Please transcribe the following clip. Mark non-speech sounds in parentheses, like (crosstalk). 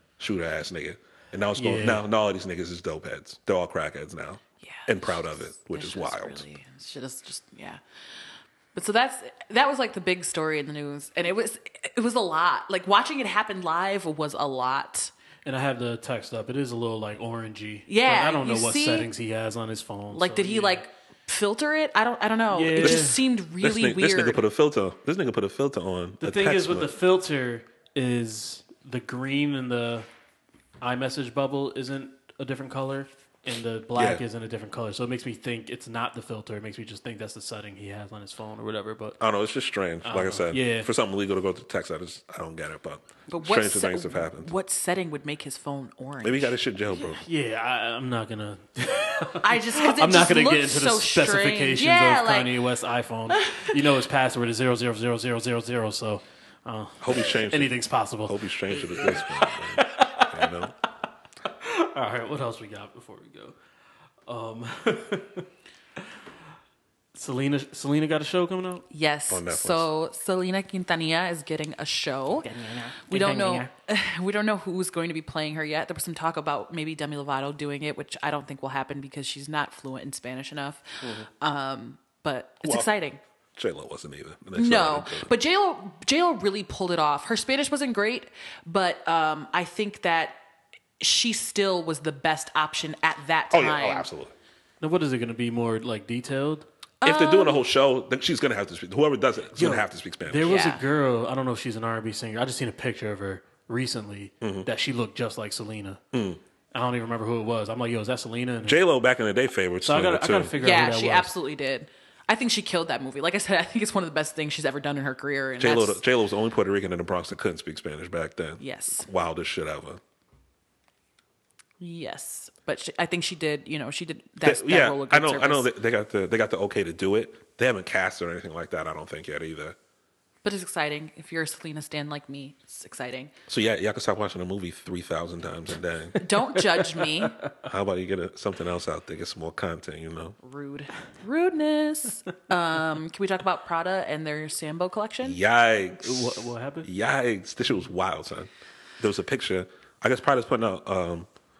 shooter ass nigga. And now it's going, Yeah. now, now all these niggas is dope heads. They're all crackheads now. Yeah, And proud of it, which It's is just wild. Really, it's just, just yeah. But so that's that was like the big story in the news, and it was it was a lot. Like watching it happen live was a lot. and I have the text up. It is a little like orangey. Yeah, But I don't know you what see- settings he has on his phone. Like, so, did he yeah. like filter it? I don't I don't know. Yeah. It just seemed This, really nigga, this weird. nigga put a filter. This nigga put a filter on. The thing is with the filter is the green and the iMessage bubble isn't a different color and the black Yeah. isn't a different color. So it makes me think it's not the filter. It makes me just think that's the setting he has on his phone or whatever. But I don't know. It's just strange. Like I said, Yeah. for something legal to go to Texas, I just I don't get it. But, but what, stranger se- things have happened. what setting would make his phone orange? Maybe he got his shit jailbroke. yeah, I, I'm not gonna. I (laughs) just because I'm not going gonna to get into the so specifications strange. Yeah, of like, Kanye West iPhone. you know his password is zero zero zero zero zero zero. So uh, (laughs) Hope he changed. it. anything's possible. Hope he's changed it at this point. man. You know? Oh. All right, what else we got before we go? Um, (laughs) Selena, Selena got a show coming out. Yes. On Netflix. So Selena Quintanilla is getting a show. We don't know. (laughs) We don't know who's going to be playing her yet. There was some talk about maybe Demi Lovato doing it, which I don't think will happen because she's not fluent in Spanish enough. Um, but it's Mm-hmm. Well, exciting. J Lo wasn't either. The next No, show I did, but JLo JLo really pulled it off. Her Spanish wasn't great, but um, I think that she still was the best option at that oh time. yeah, oh absolutely. Now, what is it going to be more like detailed? if they're doing a whole show, then she's gonna have to speak. Whoever does it, is gonna have to speak Spanish. There was Yeah. a girl. I don't know if she's an R&B singer. I just seen a picture of her recently Mm-hmm. that she looked just like Selena. Mm. I don't even remember who it was. I'm like, yo, is that Selena? And J Lo back in the day uh, favorite. so I got, I got to figure out Yeah, who that she was. absolutely did. I think she killed that movie. Like I said, (laughs) I think it's one of the best things she's ever done in her career. And J Lo. that's- J Lo was the only Puerto Rican in the Bronx that couldn't speak Spanish back then. Yes. Wildest shit ever. Yes, but she, I think she did. You know, she did that. that yeah, role of I good know. I service. know that they got the they got the okay to do it. They haven't cast her or anything like that. I don't think yet either. but it's exciting. If you're a Selena stan like me, it's exciting. So yeah, y'all can stop watching a movie three thousand times a (laughs) day. Don't judge me. (laughs) How about you get a, something else out there, get some more content? You know. Rude, rudeness. Um, can we talk about Prada and their Sambo collection? Yikes! What, what happened? Yikes! This shit was wild, son. There was a picture. I guess Prada's putting out um,